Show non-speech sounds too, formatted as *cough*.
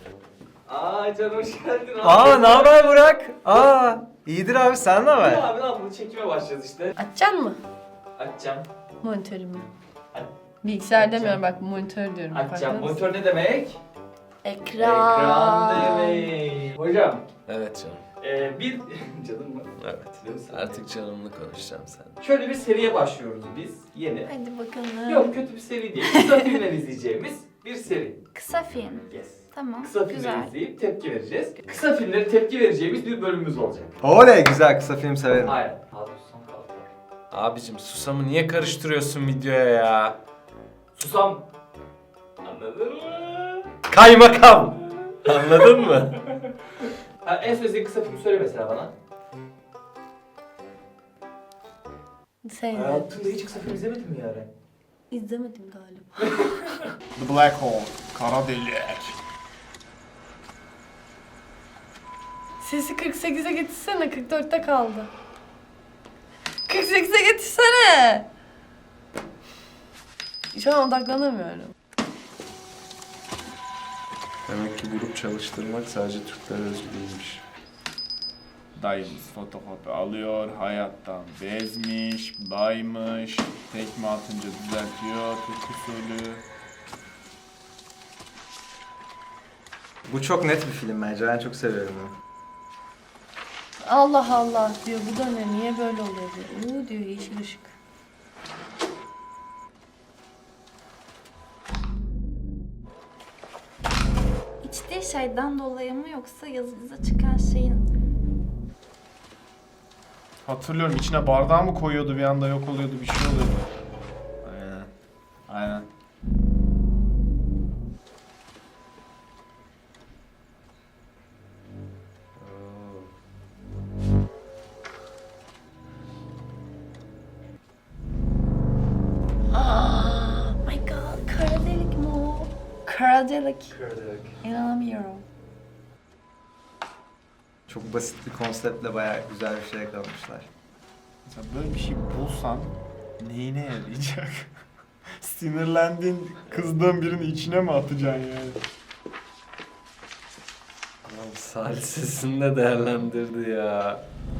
Aa Can hoş geldin abi. Aa ne haber Burak? Aa iyidir abi sen ne haber? abi ne yapalım çekime başlayacağız işte. Açacaksın mı Açacağım. monitörümü? Bilgisayar Açacağım. demiyorum bak monitör diyorum. Açacağım. farkında mısın? Monitör ne demek? Ekran. Ekran demek. Hocam Evet canım. e, bir... *laughs* Canım mı? Evet. Artık canımlı konuşacağım sen. Şöyle bir seriye başlıyoruz biz yeni. Hadi bakalım. Yok kötü bir seri değil. Kısa filmler izleyeceğimiz bir seri. Kısa film. Yes. Tamam. Kısa filmleri Güzel. izleyip tepki vereceğiz. Kısa filmleri tepki vereceğimiz bir bölümümüz olacak. Oley güzel kısa film severim. Aynen. Abi susam kaldı. Abicim susamı niye karıştırıyorsun videoya ya? Susam. Anladın mı? Kaymakam. Anladın mı? Ha, en son izlediğin kısa film söyle mesela bana. Sen Hayatımda hiç kısa film izlemedin mi yani? izlemedim galiba. *laughs* The Black Hole. Kara delik. Sesi 48'e getirsene 44'te kaldı. 48'e getirsene. Şu an odaklanamıyorum. Demek ki grup çalıştırmak sadece Türklere özgü değilmiş. Dayımız fotokopi alıyor, hayattan bezmiş, baymış, tekme atınca düzeltiyor, Türk usulü. Bu çok net bir film bence. Ben çok seviyorum bunu. Allah Allah diyor bu da ne niye böyle oluyor diyor. Uuu diyor yeşil ışık. Şeyden dolayı mı yoksa yazınıza çıkan şeyin Hatırlıyorum içine bardağı mı koyuyordu bir anda yok oluyordu bir şey oluyordu. Çok basit bir konseptle bayağı güzel bir şey yakalamışlar. Mesela böyle bir şey bulsan neyine yarayacak? *laughs* Sinirlendiğin, kızdığın birinin içine mi atacaksın yani? Adam salisesinde değerlendirdi ya.